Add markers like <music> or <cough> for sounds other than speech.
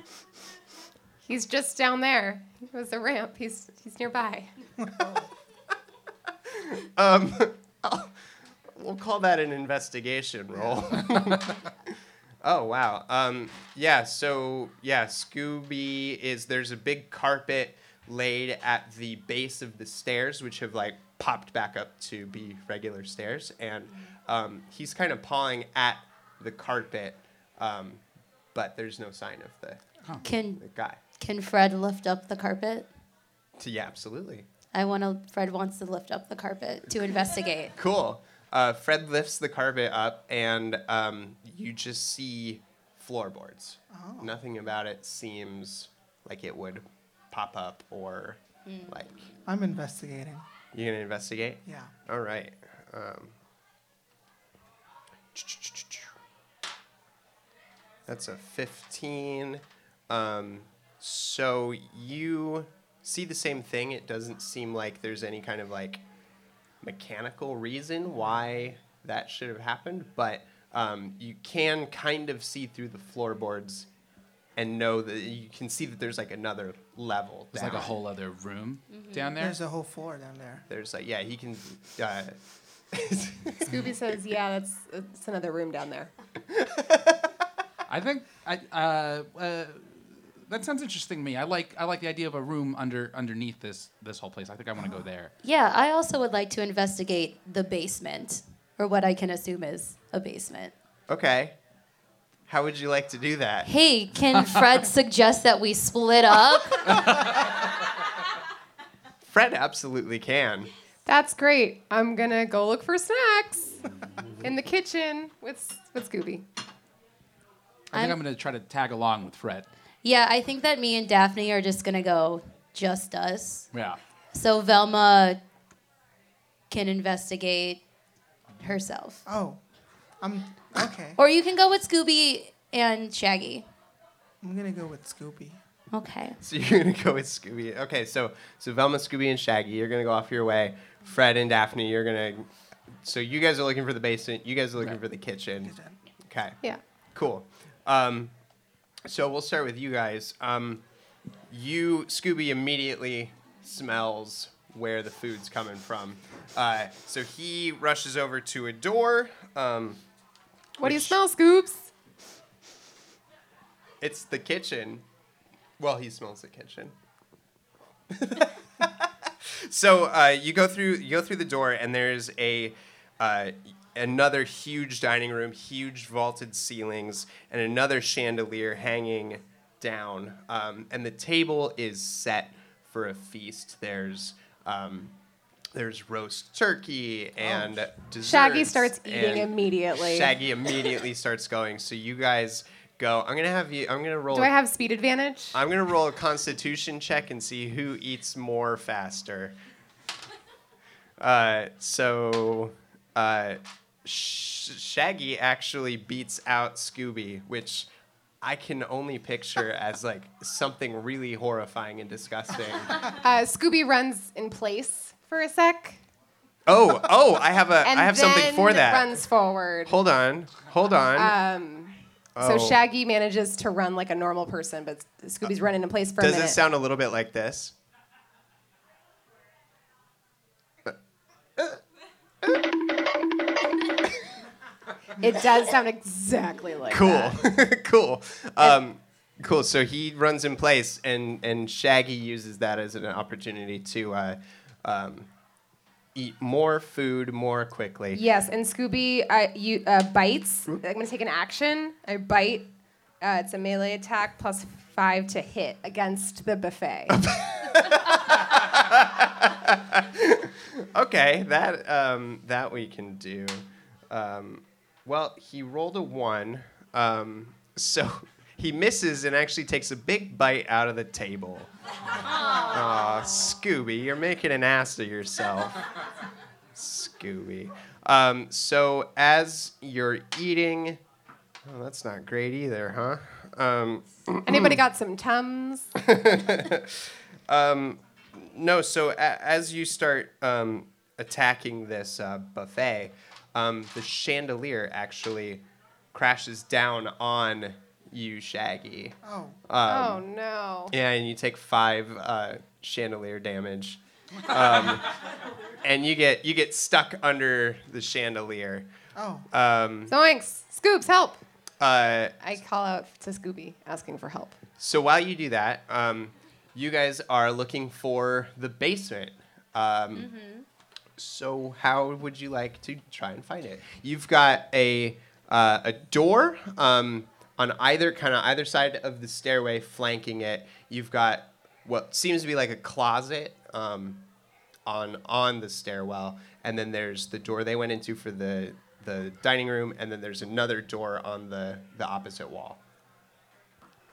He's just down there. It was a ramp. He's he's nearby. um, I'll- we'll call that an investigation roll. <laughs> oh wow. Um, yeah. So yeah, Scooby is there's a big carpet laid at the base of the stairs, which have like popped back up to be regular stairs, and um, he's kind of pawing at the carpet, um, but there's no sign of the, Can the guy. can Fred lift up the carpet? Yeah, absolutely. I want to. Fred wants to lift up the carpet to investigate. Cool. Uh, Fred lifts the carpet up, and um, you just see floorboards. Nothing about it seems like it would pop up or like. I'm investigating. You're gonna investigate. Yeah. All right. Um, that's a 15. Um, so you see the same thing. It doesn't seem like there's any kind of like mechanical reason why that should have happened, but um, you can kind of see through the floorboards and know that you can see that there's like another level. There's like a down. whole other room Mm-hmm. down there. There's a whole floor down there. There's like yeah, he can. Uh, Scooby says, "Yeah, that's it's another room down there." I think I, uh, uh, that sounds interesting to me. I like I like the idea of a room under underneath this this whole place. I think I Oh. want to go there. Yeah, I also would like to investigate the basement, or what I can assume is a basement. Okay. How would you like to do that? Hey, can <laughs> Fred suggest that we split up? Fred absolutely can. That's great. I'm gonna go look for snacks in the kitchen with with Scooby. I think I'm- I'm going to try to tag along with Fred. yeah, I think that me and Daphne are just gonna go just us. Yeah. So Velma can investigate herself. Oh, I'm okay. Or you can go with Scooby and Shaggy. I'm gonna go with Scooby. Okay. So <laughs> you're gonna go with Scooby. Okay, so so Velma, Scooby, and Shaggy, you're gonna go off your way. Fred and Daphne, you're gonna. So you guys are looking for the basement. You guys are looking for the kitchen. Okay. Yeah. Cool. Um, so we'll start with you guys. Um, you, Scooby, immediately smells where the food's coming from. Uh, so he rushes over to a door. Um, What do you Which- smell, Scoops? it's the kitchen. Well, he smells the kitchen. <laughs> so uh, you go through you go through the door, and there's a uh, another huge dining room, huge vaulted ceilings, and another chandelier hanging down. Um, and the table is set for a feast. There's um, there's roast turkey and desserts. Oh. Shaggy starts and eating immediately. Shaggy immediately starts going. So you guys go. I'm gonna have you. I'm gonna roll. Do I have speed advantage? I'm gonna roll a constitution check and see who eats more faster. Uh, so, uh, Sh- Shaggy actually beats out Scooby, which I can only picture as like something really horrifying and <laughs> disgusting. Uh, Scooby runs in place for a sec, oh, oh, I have a, I and have something then for that. Runs forward. Hold on, hold on. Um, Oh. Uh, So Shaggy manages to run like a normal person, but Scooby's running in place for a Does minute. it sound a little bit like this? it does sound exactly like cool that. <laughs> cool um, cool so he runs in place and and shaggy uses that as an opportunity to uh, um, eat more food more quickly Yes, and Scooby, uh, you uh, bites. I'm gonna take an action. I bite. Uh, it's a melee attack plus five to hit against the buffet. okay that um, that we can do um, well he rolled a one um, so <laughs> he misses and actually takes a big bite out of the table Aw, Scooby, you're making an ass of yourself. Scooby. Um, so as you're eating, oh, that's not great either, huh? Um, Anybody got some tums? no, so a- as you start um, attacking this uh, buffet, um, the chandelier actually crashes down on you, Shaggy. Oh, oh no! Yeah, and you take five uh, chandelier damage, um, <laughs> and you get you get stuck under the chandelier. oh, Um, Zoinks! Scoops, help! uh, I call out to Scooby, asking for help. so while you do that, um, you guys are looking for the basement. Um, So how would you like to try and find it? You've got a uh, a door um, on either kind of either side of the stairway, flanking it. You've got what seems to be like a closet um, on on the stairwell, and then there's the door they went into for the the dining room, and then there's another door on the the opposite wall.